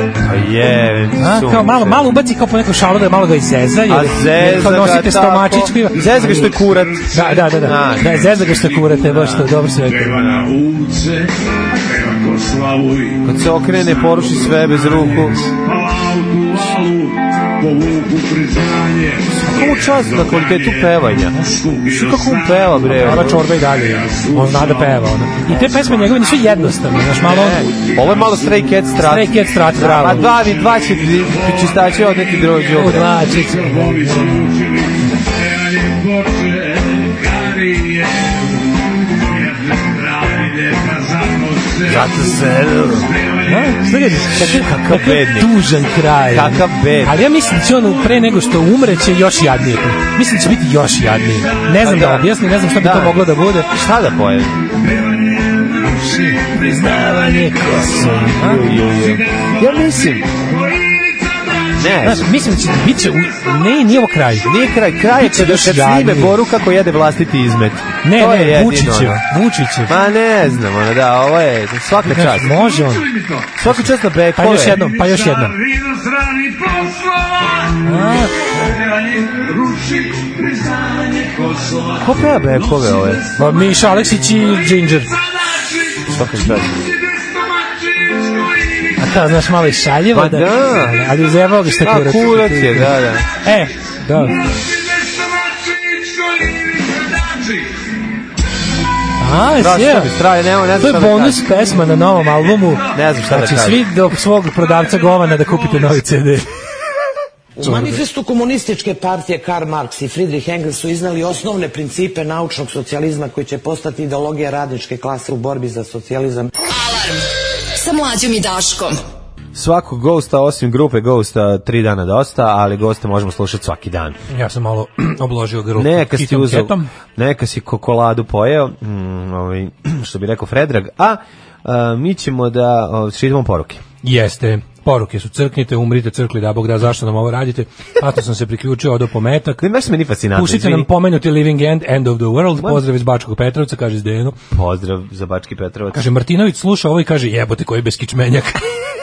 Pa je, A, kao malo, malo ubaci kao po neku šalu da malo ga i zeza, jer, A jer zezga kao nosite stomačić piva. Zezga što je kurat. Da, da, da, da. Znaš. Da, zezda ga što kurate, baš to, dobro si rekao. treba na ulice, treba Koslavuj. Kad se okrene, poruši sve bez ruku. Pa Alku, alu, povuku priznanje. Kako čast na kvalitetu pevanja. Što kako on peva, bre? Ova čorba i dalje, on zna da peva. Ona. I te pesme njegove nisu jednostavne, znaš, malo... Ne, E, Ovo je malo Stray Cat strat. Stray Cat strat, bravo. A dva, vi dva će čistače od neki drođe. U dva znači čice. Zato se... Kakav bednik. tužan kraj. Kakav bednik. Ali ja mislim da će on pre nego što umre će još jadnije. biti. Mislim da će biti još jadnije. Ne znam da, Pa Da. objasnim, ne znam šta bi Da. to moglo da bude. Šta da pojem? Priznavanje Kosova. Ja mislim... Ne, Znaš, mislim da će bit će, u... ne, nije ovo kraj. nije kraj. Kraj je Biće kad, još kad snime jadnije. Boru kako jede vlastiti izmet. Ne, To je ne, jedino Vučićev, ono. Vučićev. Ma ne znam, ono, da, ovo je svaka Znaš, čast. može on. Svaka čast na Pa bekove. još jednom, pa još jednom. Inostrani poslova, A, Prevanje ruši priznanje Kosova. Ko peva bekove ove? Pa Miša Aleksić i Ginger. Svaka čast. A ta, znaš, malo i šaljivo. Pa da. Ali uzevao ga šta A kurac. kurac je, da, da. E, da. A, Strašno mi sjeo. straje, nema, ne To znam je šta da bonus kažem. pesma na novom albumu. Ne znam šta da Znači, kažem. svi do svog prodavca govana da kupite novi CD. U manifestu komunističke partije Karl Marx i Friedrich Engels su iznali osnovne principe naučnog socijalizma koji će postati ideologija radničke klase u borbi za socijalizam. Alarm sa mlađom i Daškom. Svakog Ghosta, osim grupe Ghosta, tri dana dosta, ali Ghosta možemo slušati svaki dan. Ja sam malo obložio grlu. Neka si uzeo, neka si kokoladu pojeo, mm, ovaj, što bi rekao Fredrag, a, a, mi ćemo da o, šitimo poruke. Jeste. Poruke su crknite, umrite, crkli da Bog da, zašto nam ovo radite? Pato sam se priključio od opometak. Ne, baš su meni fascinantno. Pušite izvini. nam pomenuti Living End, End of the World. Pozdrav iz Bačkog Petrovca, kaže Zdeno. Pozdrav za Bački Petrovac. Kaže, Martinović sluša ovo i kaže, jebote koji beskičmenjak.